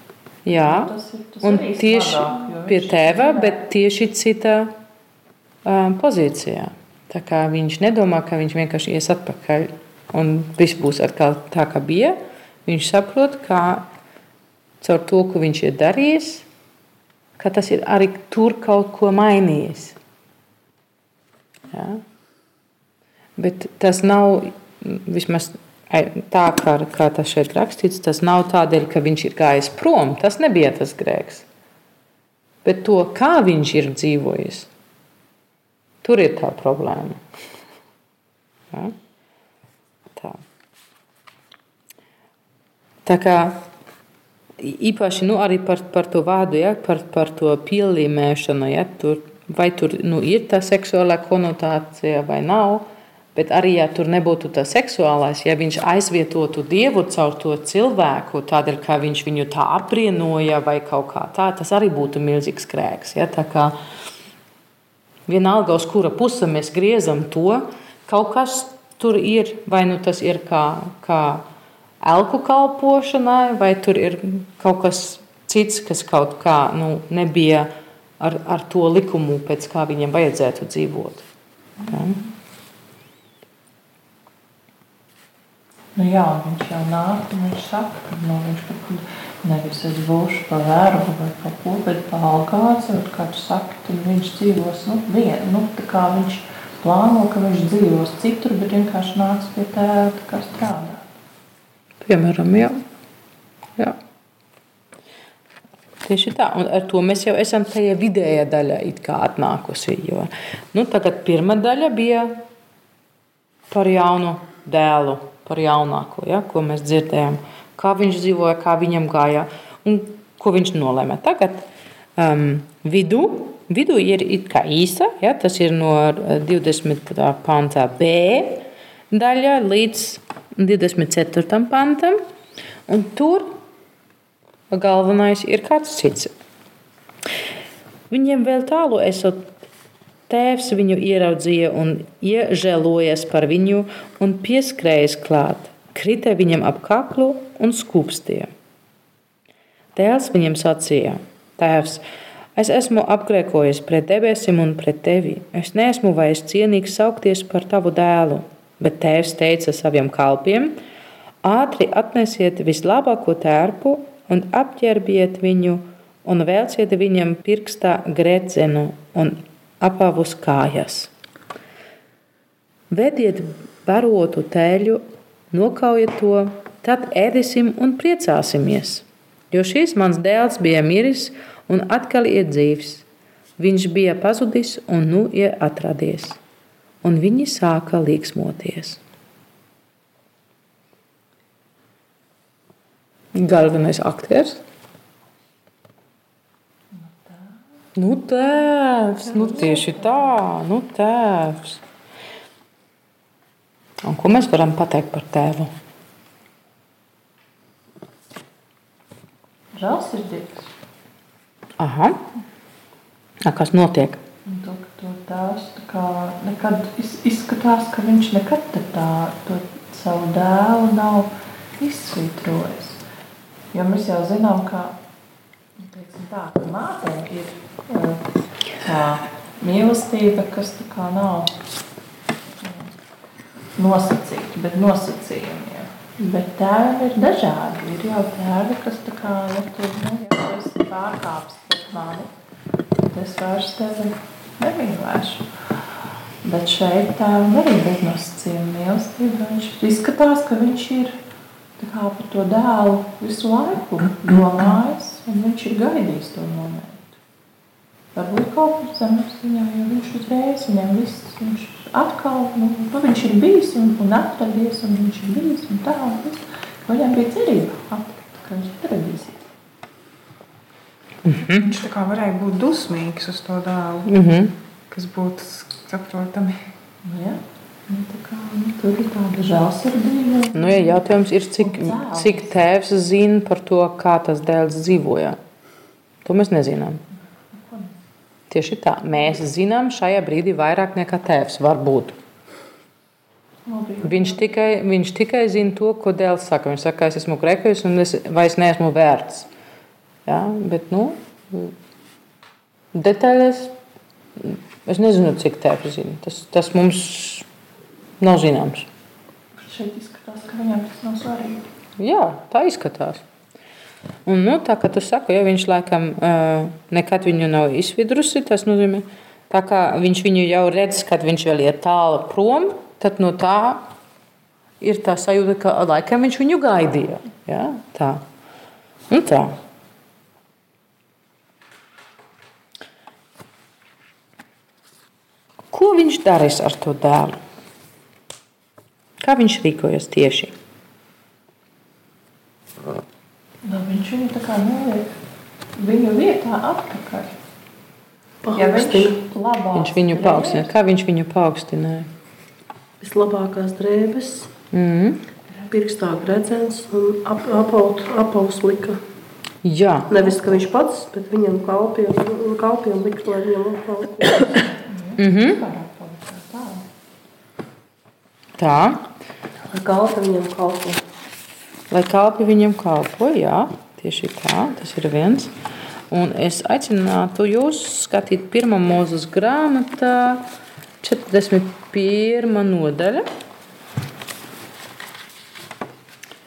Jā, Tas ir- tas un tieši jo pie tēva, bet tieši citā um, pozīcijā. Tā kā viņš nedomā, ka viņš vienkārši ies atpakaļ un viss būs atkal tā, kā bija. Viņš saprot, ka caur to, ko viņš ir darījis, ka tas ir arī tur kaut ko mainījis. Ja? Bet tas nav vismaz tā, kā, kā tas šeit rakstīts. Tas nav tādēļ, ka viņš ir gājis prom. Tas nebija tas grēks. Bet to, kā viņš ir dzīvojis, tur ir tā problēma. Ja? Tā. Tā kā īpaši nu, arī par, par to vārdu, ja, par, par to pielīmēšanu, ja, tur, vai tur nu, ir tā seksuālā konotācija vai nav. Bet arī, ja tur nebūtu tā seksuālais, ja viņš aizvietotu dievu caur to cilvēku, tādēļ, ka viņš viņu tā apbrīnoja vai kaut kā tā, tas arī būtu milzīgs grēks. Ja? Tā kā vienalga, uz kura puse mēs griezam to, kaut kas tur ir, vai nu tas ir kā, kā elku kalpošanai, vai tur ir kaut kas cits, kas kaut kā nu, nebija ar, ar to likumu, pēc kā viņam vajadzētu dzīvot. Ja? Nu jā, viņš jau nāk, un viņš saka, ka nu, viņš pat nevis es būšu pa vergu vai pa ko, bet pa algāci, un kā tu saki, tad viņš dzīvos, nu, vien, nu, tā kā viņš plāno, ka viņš dzīvos citur, bet vienkārši nāks pie tēva, tā kā strādā. Piemēram, jā. Tieši tā, un ar to mēs jau esam tajā vidējā daļā atnākusi. Jo, nu, tagad pirmā daļa bija par jaunu dēlu, par jaunāko, ja, ko mēs dzirdējām. Kā viņš dzīvoja, kā viņam gāja un ko viņš nolēma. Tagad um, vidū, vidū ir īsa, ja, tas ir no 20. pantā B daļa līdz 24. pantam. Un tur galvenais ir kāds cits. Viņiem vēl tālu esot tēvs viņu ieraudzīja un iežēlojies par viņu un pieskrējas klāt, krita viņam ap kaklu un skūpstīja. Tēvs viņam sacīja: Tēvs, es esmu apgrēkojis pret debesīm un pret tevi. Es neesmu vairs cienīgs saukties par tavu dēlu. Bet tēvs teica saviem kalpiem: Ātri atnesiet vislabāko tērpu un apģērbiet viņu, un vēlciet viņam pirkstā grēcenu un apavus kājas. Vediet barotu tēļu, nokaujiet to, tad ēdīsim un priecāsimies. Jo šis mans dēls bija miris un atkal ir dzīvs. Viņš bija pazudis un nu ir atradies. Un viņi sāka līksmoties. Galvenais aktieris. Nu, tēvs, nu tieši tā, nu, tēvs. Un ko mēs varam pateikt par tēvu? Žēlsirdīgs. Aha. A, kas notiek? To, to tēvs kā nekad iz- izskatās, ka viņš nekad tā, to savu dēlu nav izsvītrojis. Jo mēs jau zinām, ka, nu, tā, ka mātei ir eh, tā mīlestība, kas tā kā nav nosacīta, bet nosacījumi. Ja. Bet tēvi ir dažādi. Ir jau tēvi, kas tā kā, tu, nu, ja tu esi pārkāpis pret mani, tad es vairs tevi nemīlēšu. Bet šeit tēvam arī bez nosacījuma mīlestība. Viņš izskatās, ka viņš ir kā par to dēlu visu laiku domājis, un viņš ir gaidījis to momentu. Varbūt kaut kur zemes viņam, jo viņš uzreiz viņam viss, viņš atkal, nu, nu viņš ir bijis un, un atradies, un viņš ir bijis un tā, un viss. Viņam bija cerība atlikt, ka viņš atradīsies. Viņš tā kā varēja būt dusmīgs uz to dēlu, Mm -hmm. kas būtu saprotami. Nu, ja? Nu, kā, nu, tur ir tāda žēlsirdība. Nu, ja jautājums ir, cik, cik tēvs zina par to, kā tas dēls dzīvoja. To mēs nezinām. Tieši tā. Mēs zinām šajā brīdī vairāk nekā tēvs var būt. Viņš tikai, viņš tikai zina to, ko dēls saka. Viņš saka, es esmu grēkojis un es vairs neesmu vērts. Ja? Bet, nu, detaļas es nezinu, cik tēvs zina. Tas, tas mums nav zināms. šeit izskatās, ka viņam tas nav svarīgi. Jā, tā izskatās. Un, nu, tā kā tu saki, ja viņš laikam uh, nekad viņu nav izvidrusi, tas nozīmē, tā kā viņš viņu jau redz, kad viņš vēl ir tālu prom, tad no tā ir tā sajūta, ka laikam viņš viņu gaidīja. Ja? Tā. Nu, tā. Ko viņš darīs ar to dēlu? Kā viņš rīkojas tieši? Nu, viņš viņu tā kā noliek viņu vietā atpakaļ. Ja viņš Viņš viņu paaugstināja. Kā viņš viņu paaugstināja? vislabākās drēbes, Mm. pirkstā gredzens un ap, apaut, apaus lika. Jā, Nevis, ka viņš pats, bet viņam kalpiem, kalpiem lika, lai viņam apautu. tā. Lai kalpa viņam kalpo. Lai kalpi viņam kalpo, jā, tieši tā, tas ir viens. Un es aicinātu jūs skatīt pirmā mūzes grāmatā, 41. nodaļa.